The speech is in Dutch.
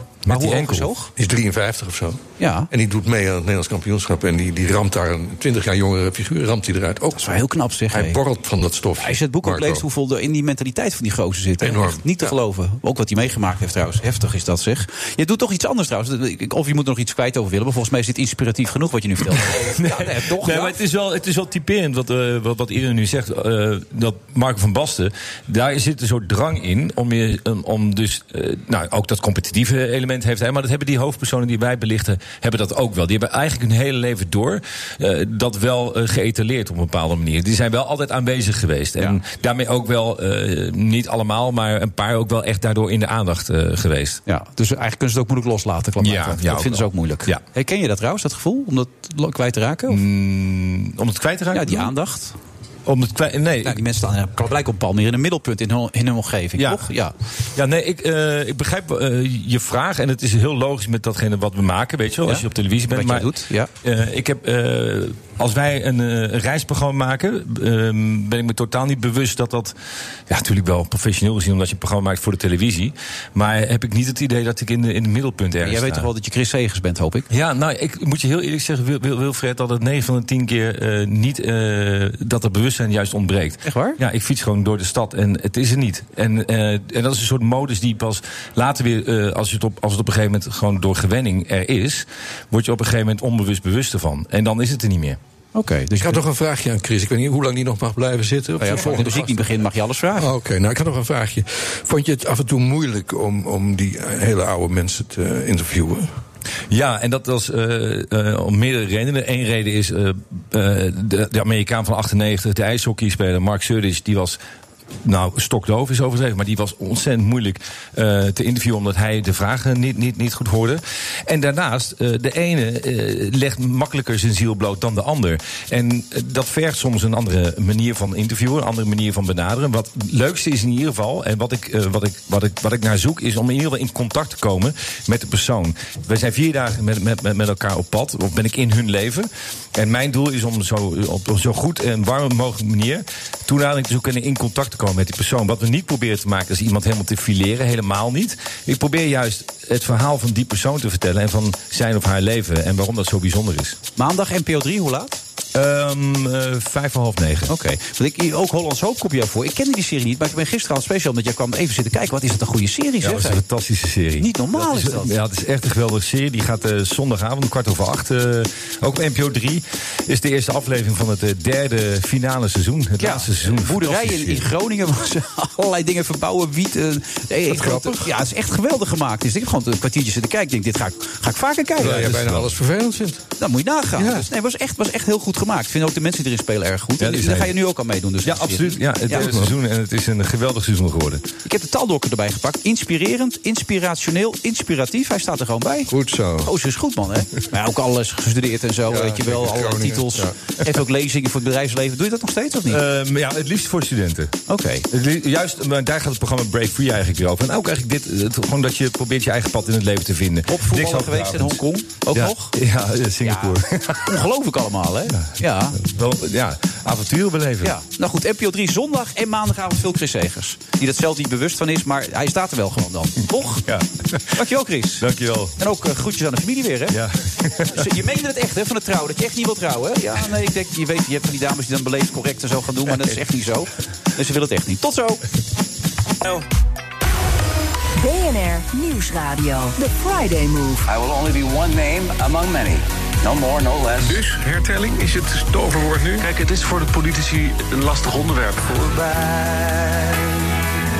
Maar hoe hoog is hoog? Is 53 of zo. Ja. En die doet mee aan het Nederlands kampioenschap. En die, die ramt daar een 20 jaar jongere figuur ramt hij eruit. Ook. Dat is wel heel knap zeg. Hij hé. borrelt van dat stof. Als je het boek ook Marco. leest, hoeveel er in die mentaliteit van die gozer zit. hè? Enorm. Echt niet te geloven. Ook wat hij meegemaakt heeft trouwens. Heftig is dat zeg. Je doet toch iets anders trouwens. Of je moet er nog iets kwijt over willen. Maar volgens mij is dit inspiratief genoeg wat je nu vertelt. Nee, nee, maar het is wel, het is wel typerend wat, eh wat, wat iedereen nu zegt. eh, dat Marco van Basten, daar zit een soort drang in. Om, je, om- om dus, eh, nou, ook dat competitieve element heeft hij. Maar dat hebben die hoofdpersonen die wij belichten, hebben dat ook wel. Die hebben eigenlijk hun hele leven door eh, dat wel eh, geëtaleerd op een bepaalde manier. Die zijn wel altijd aanwezig geweest. En daarmee ook wel, eh, niet allemaal, maar een paar ook wel echt daardoor in de aandacht eh, geweest. Ja, dus eigenlijk kunnen ze het ook moeilijk loslaten. Klaar, Ja, ja, dat ook vinden ze wel. ook moeilijk. Ja. Herken je dat trouwens, dat gevoel? Mm, Om dat lo- kwijt te raken? Of? om het kwijt te raken? Ja, die aandacht. Om het klei- nee, die mensen staan eh, blijkbaar op Palmyre in een middelpunt in hun, in hun omgeving, ja. toch? Ja. Ja, nee, ik, eh, ik begrijp eh, je vraag. En het is heel logisch met datgene wat we maken, weet je wel. Als Ja. je op televisie bent. Wat jij maar doet, ja. eh, ik heb, eh, als wij een, eh, een reisprogramma maken, eh, ben ik me totaal niet bewust dat dat. Ja, natuurlijk wel professioneel gezien, omdat je een programma maakt voor de televisie. Maar heb ik niet het idee dat ik in, de, in het middelpunt ergens. Jij weet sta. toch wel dat je Chris Segers bent, hoop ik? Ja, nou, ik moet je heel eerlijk zeggen, Wil- Wil- Wilfred, dat het 9 van de 10 keer eh, niet eh, dat het bewustzijn juist ontbreekt. Echt waar? Ja, ik fiets gewoon door de stad en het is er niet. En, eh, en dat is een soort modus die pas later weer, eh, als, je het op, als het op een gegeven moment gewoon door gewenning er is, word je op een gegeven moment onbewust bewust ervan. En dan is het er niet meer. Oké. dus Ik had nog een vraagje aan Chris. Ik weet niet hoe lang die nog mag blijven zitten. Of Nou ja, de als de volgende muziek niet gast. begint, mag je alles vragen. Oké, nou ik had nog een vraagje. Vond je het af en toe moeilijk om, om die eh, hele oude mensen te eh, interviewen? Ja, en dat was eh, eh, om meerdere redenen. Eén reden is eh, eh, de, de Amerikaan van 98, de ijshockeyspeler Mark Surdis, die was. Nou, stokdoof is overdreven, maar die was ontzettend moeilijk eh, te interviewen omdat hij de vragen niet, niet, niet goed hoorde. En daarnaast, eh, de ene eh, legt makkelijker zijn ziel bloot dan de ander. En eh, dat vergt soms een andere manier van interviewen, een andere manier van benaderen. Wat het leukste is in ieder geval, en wat ik, eh, wat, ik, wat, ik, wat ik naar zoek, is om in ieder geval in contact te komen met de persoon. Wij zijn vier dagen met, met, met, met elkaar op pad, of ben ik in hun leven. En mijn doel is om zo, op een zo goed en warm mogelijke manier toenadering te zoeken en in contact te komen met die persoon. Wat we niet proberen te maken is iemand helemaal te fileren, helemaal niet. Ik probeer juist het verhaal van die persoon te vertellen en van zijn of haar leven en waarom dat zo bijzonder is. Maandag NPO 3, hoe laat? Ehm, eh, vijf voor half negen. Oké. Want ik, ook Hollands Hoop komt jou voor. Ik kende die serie niet, maar ik ben gisteren al speciaal... omdat jij kwam even zitten kijken. Wat is dat een goede serie, Ja, zeg. Nou, dat is een fantastische serie. Niet normaal is dat. Ja, het is echt een geweldige serie. Die gaat eh, zondagavond om kwart over acht. eh, ook op NPO 3 is de eerste aflevering van het eh, derde finale seizoen. Het Ja, laatste seizoen. boerderijen in, Fantastische in serie. Groningen waar ze allerlei dingen verbouwen, wiet. eh, eh, ik- grappig. Ja, het is echt geweldig gemaakt. Dus ik heb gewoon een kwartiertje zitten kijken. Ik denk, dit ga ik, ga ik vaker kijken. Terwijl jij Dus- bijna alles vervelend vindt. Dat moet je nagaan. Ja. Dus, nee, was echt, was echt heel goed gemaakt. Ik vind ook de mensen die erin spelen erg goed. Ja, En die daar zijn- ga je nu ook aan meedoen. Dus Ja, absoluut. Ja, het derde seizoen. En het is een geweldig seizoen geworden. Ik heb de taaldokker erbij gepakt. Inspirerend, inspirationeel, inspiratief. Hij staat er gewoon bij. Goed zo. Gozer is goed, man. Hè? Maar ook alles gestudeerd en zo. Ja, weet je wel, zeker alle Groningen, titels. ja. Heeft ook lezingen voor het bedrijfsleven. Doe je dat nog steeds of niet? Ehm, ja, het liefst voor studenten. Oké. Het li- Juist, maar daar gaat het programma Break Free eigenlijk weer over. En ook eigenlijk dit, het- gewoon dat je probeert je eigen pad in het leven te vinden. Op voetballen Niks geweest in hoogdravends. Hongkong? Ook ja, nog? Ja, eh, Singapore. Ongelooflijk allemaal, hè? Ja. Wel, ja, avonturen beleven. Ja, nou goed, NPO 3 zondag en maandagavond veel Chris Segers. Die dat zelf niet bewust van is, maar hij staat er wel gewoon dan. Toch? Ja. Dankjewel, Chris. Dankjewel. En ook eh, groetjes aan de familie weer, hè? Ja. Dus Je meende het echt, hè, van het trouwen. Dat je echt niet wilt trouwen, hè? Ja, nee, ik denk, je weet, je hebt van die dames die dan beleefd correct en zo gaan doen, maar dat is echt niet zo. Dus ze willen het echt niet. Tot zo! BNR Nieuwsradio. The Friday Move. I will only be one name among many. No more, no less. Dus hertelling is het toverwoord nu? Kijk, het is voor de politici een lastig onderwerp.